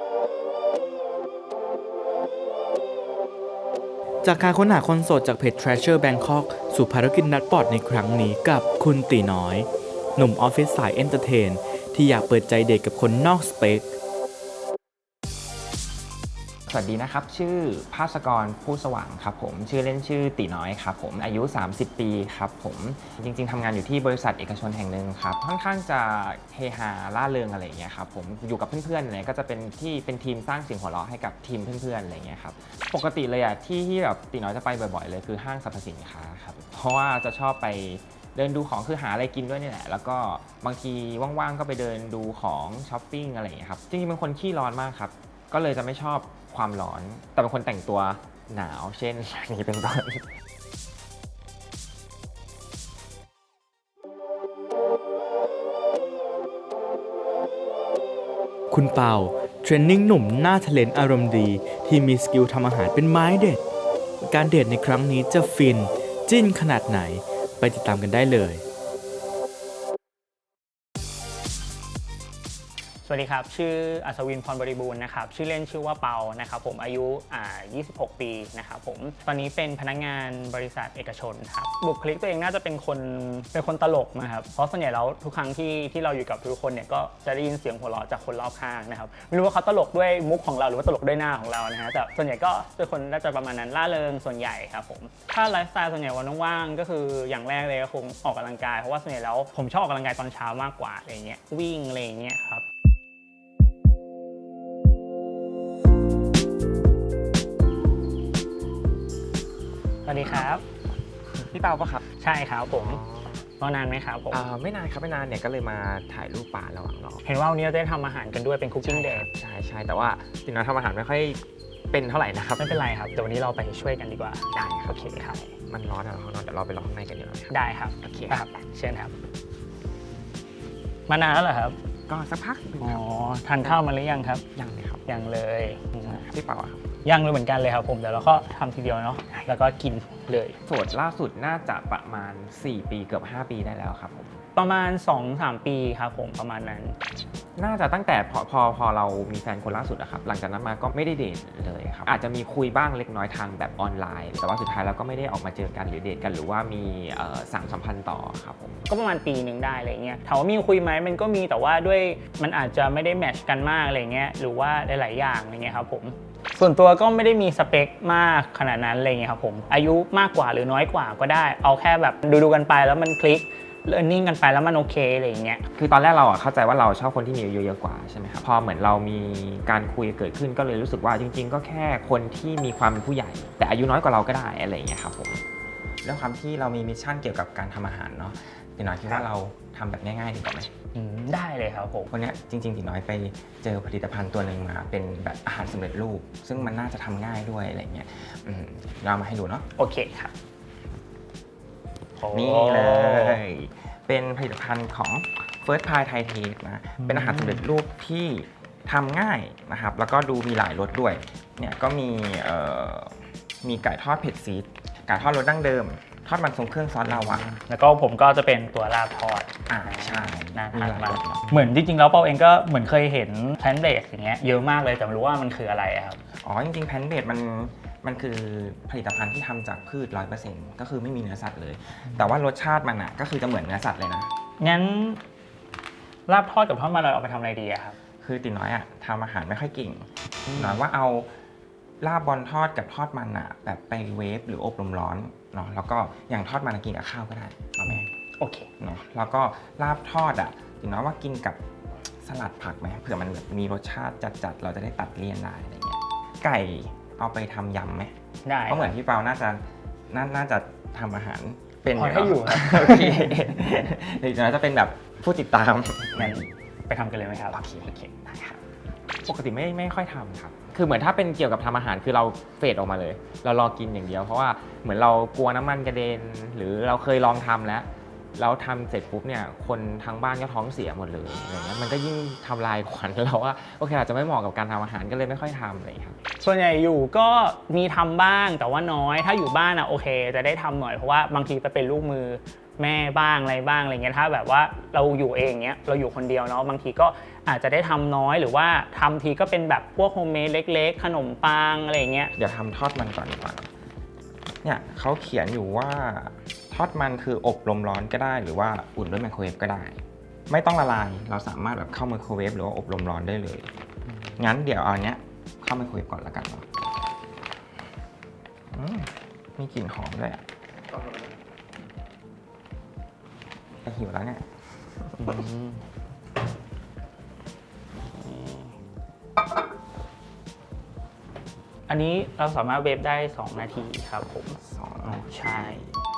จากการค้นหาคนโสดจากเพจ Treasure Bangkok สู่ภารกิจนัดปอดในครั้งนี้กับคุณตีน้อย หนุ่มออฟฟิศสายเอนเตอร์เทน ที่อยากเปิดใจเด็กกับคนนอกสเปค สวัสดีนะครับ ชื่อภาสกรผู้สว่างครับผม ชื่อเล่นชื่อตีน้อยครับผมอายุ 30 ปีครับผมจริง ๆทำงานอยู่ที่บริษัทเอกชนแห่งหนึ่งครับค่อนข้างจะเฮฮาล่าเริงอะไรอย่างเงี้ยครับผมอยู่กับเพื่อนๆเนี่ยก็จะเป็นที่เป็นทีมสร้างเสียงหัวเราะให้กับทีมเพื่อนๆอะไรอย่างเงี้ยครับปกติเลยอะที่ที่แบบตีน้อยจะไปบ่อย ๆ เลยคือห้างสรรพสินค้าครับเพราะว่าจะชอบไปเดินดูของคือหาอะไรกินด้วยนี่แหละ แล้วก็บางทีว่างๆก็ไปเดินดูของช้อปปิ้งอะไรอย่างเงี้ยครับจริงๆเป็นคนขี้ร้อนมากครับก็เลยจะไม่ชอบ ความร้อน แต่เป็นคนแต่งตัวหนาว เช่นอย่างนี้เป็นต้นคุณเปาเทรนนิ่งหนุ่มหน้าทะเลนอารมณ์ดี ที่มีสกิลทำอาหารเป็นไม้เด็ด การเดทในครั้งนี้จะฟิน จิ้นขนาดไหน ไปติดตามกันได้เลย สวัสดีครับ ชื่ออัศวินพรบริบูรณ์นะครับ ชื่อเล่นชื่อว่าเปา นะครับผม อายุอ่า26 ปีนะครับผม ตอนนี้เป็นพนักงานบริษัทเอกชนครับ บุคลิกตัวเองน่าจะเป็นคน เป็นคนตลกนะครับ เพราะส่วนใหญ่แล้วทุกครั้งที่ที่เราอยู่กับทุกคนเนี่ยก็จะได้ยินเสียงหัวเราะจากคนรอบข้างนะครับ ไม่รู้ว่าเขาตลกด้วยมุกของเราหรือว่าตลกด้วยหน้าของเรานะฮะ แต่ส่วนใหญ่ก็เป็นคนน่าจะประมาณนั้นล่าเริงส่วนใหญ่ครับผม ถ้าไลฟ์สไตล์ส่วนใหญ่วันว่างๆก็คืออย่างแรกเลยก็คงออกกำลังกาย เพราะว่าส่วนใหญ่แล้วผมชอบออกกำลังกายตอนเช้ามากกว่าอะไรเงี้ย วิ่งอะไรเงี้ยครับ วัสดีครับ พี่เปาปะครับใช่ครับผมรอนานไหมครับผมอ่าไม่นานครับไม่นานเนี่ยก็เลยมาถ่ายรูปป่าระหว่างรอเห็นว่าวันนี้เราจะได้ทำอาหารกันด้วยเป็นคุกกิ้งเดย์ใช่ใช่แต่ว่าตีน้อยทำอาหารไม่ค่อยเป็นเท่าไหร่นะครับไม่เป็นไรครับเดี๋ยววันนี้เราไปช่วยกันดีกว่าได้ครัโอบเคครับ มันร้อนอะข้างนอกเดี๋ยวเราไปรอข้างในกันดีกว่าครับได้ครับโอเคครับเชิญครับ มานานแล้วเหรอครับก็สักพักหนึ่งอ๋อครับทานข้าวมาหรือยังครับยังเลยครับยังเลยอืมพี่เปาอะครับ ยังเลยเหมือนกันเลยครับผมเดี๋ยวเราก็ทำทีเดียวเนาะแล้วก็กินเลย โสดล่าสุดน่าจะประมาณ 4 ปีเกือบ 5 ปีได้แล้วครับผมประมาณ 2-3 ปีครับผมประมาณนั้น น่าจะตั้งแต่พอพอพอเรามีแฟนคนล่าสุดอะครับหลังจากนั้นมาก็ไม่ได้เดทเลยครับอาจจะมีคุยบ้างเล็กน้อยทางแบบออนไลน์ แต่ว่าสุดท้ายเราก็ไม่ได้ออกมาเจอกันหรือเดทกันหรือว่ามีเอ่อสามสัมพันธ์ต่อครับผม ก็ประมาณปีหนึ่งได้อะไรเงี้ยถามว่ามีคุยไหมมันก็มีแต่ว่าด้วยมันอาจจะไม่ได้แมทชกันมากอะไรเงี้ยหรือว่าหลาย ๆ อย่างอะไรเงี้ยครับผม ส่วนตัวก็ไม่ได้มีสเปคมากขนาดนั้นอะไรเงี้ยครับผมอายุมากกว่าหรือน้อยกว่าก็ได้ เอาแค่แบบดูดูๆกันไปแล้วมันคลิกเ a ร์นนิ่งกันไปแล้วมันโอเคอะไรเงี้ย คือตอนแรกเราอะเข้าใจว่าเราชอบคนที่มีอายุเยอะกว่าใช่ไหมครับ พอเหมือนเรามีการคุยเกิดขึ้นก็เลยรู้สึกว่าจริง ๆ ก็แค่คนที่มีความเป็นผู้ใหญ่ แต่อายุน้อยกว่าเราก็ได้อะไรอย่างเงี้ยครับผม ด้วยความที่เรามีมิชชั่นเกี่ยวกับการทำอาหารเนาะพี่น้อยคิดว่าเรา ทำแบบง่ายๆดีกว่าไหมอืมได้เลยครับผมวันเนี้ยจริงๆพี่น้อยไปเจอผลิตภัณฑ์ตัวหนึ่งมาเป็นแบบอาหารสำเร็จรูป ซึ่งมันน่าจะทำง่ายด้วยอะไรเงี้ยอืมเราเอามาให้ดูเนาะโอเคครับโอ้นี่เลย เป็นผลิตภัณฑ์ของ First Pie Thai Taste นะ เป็นอาหารสำเร็จรูปที่ทำง่ายนะครับ แล้วก็ดูมีหลายรสด้วย เนี่ยก็มีเอ่อมีไก่ทอดเผ็ดซีดไก่ทอดรสดั้งเดิม ทอดมันทรงเครื่องซอสลาวาแล้วก็ผมก็จะเป็นตัวลาบทอดอ่าใช่น่ามีทานหลายมารกสเนอะเหมือนจริงๆแล้วเปาเองก็เหมือนเคยเห็นแพนเบสอย่างเงี้ยเยอะมากเลยแต่ไม่รู้ว่ามันคืออะไรอะครับอ๋อจริงๆแพนเบดมันมันคือผลิตภัณฑ์ที่ทำจากพืช100%ก็คือไม่มีเนื้อสัตว์เลย แต่ว่ารสชาติมันอะก็คือจะเหมือนเนื้อสัตว์เลยนะงั้นลาบทอดกับทอดมันเราเอาไปทำอะไรดีอะครับ คือติน้อยอะทำอาหารไม่ค่อยเก่งหน่อยว่าเอาลาบบอลทอดกับทอดมันอะ แบบไปเวฟหรืออบลมร้อน เนาะแล้วก็อย่างทอดมันอะกินกับข้าวก็ได้เอาไหมโอเคเนาะแล้วก็ลาบทอดอะติน้อยว่ากินกับสลัดผักไหมเผื่อมันแบบมีรสชาติจัดๆเราจะได้ตัดเลี่ยนได้อะไรเงี้ยไก่เอาไปทำยำไหมได้เพราะเหมือนพี่เปาน่าจะนาน่าจะทำอาหารเป็นพอให้อยู่ครับโอเคเดี๋ยวจะเป็นแบบผู้ติดตามงั้นไปทำกันเลยไหมครับโอเคโอเคได้ครับปกติไม่ไม่ค่อยทำครับ คือเหมือนถ้าเป็นเกี่ยวกับทำอาหารคือเราเฟดออกมาเลย เรารอกินอย่างเดียว เพราะว่าเหมือนเรากลัวน้ำมันกระเด็น หรือเราเคยลองทำแล้ว แล้วทำเสร็จปุ๊บเนี่ยคนทั้งบ้านก็ท้องเสียหมดเลยอะไรเงี้ยมันก็ยิ่งทำลายขวัญเราว่าโอเคอาจจะไม่เหมาะกับการทำอาหารก็เลยไม่ค่อยทำอะไรอย่างเลยครับ ส่วนใหญ่อยู่ก็มีทำบ้างแต่ว่าน้อย ถ้าอยู่บ้านอะโอเค จะได้ทำหน่อยเพราะว่าบางทีไปเป็นลูกมือแม่บ้างอะไรบ้างอะไรเงี้ยถ้าแบบว่าเราอยู่เองเนี้ยเราอยู่คนเดียวเนาะบางทีก็อาจจะได้ทำน้อยหรือว่าทำทีก็เป็นแบบพวกโฮมเมดเล็ก ๆ ขนมปังอะไรเงี้ยเดี๋ยวทำทอดมันก่อนดีกว่าเนี่ยเขาเขียนอยู่ว่าทอดมันคืออบลมร้อนก็ได้ หรือว่าอุ่นด้วยไมโครเวฟก็ได้ ไม่ต้องละลายเราสามารถแบบเข้าไมโครเวฟหรือว่าอบลมร้อนได้เลย งั้นเดี๋ยวเอาเนี้ย เข้าไมโครเวฟก่อนละกันเนาะอืมมีกลิ่นหอมด้วยอะแต่หิวแล้วเนี่ย อันนี้เราสามารถเวฟได้ 2 นาทีครับผมสองใช่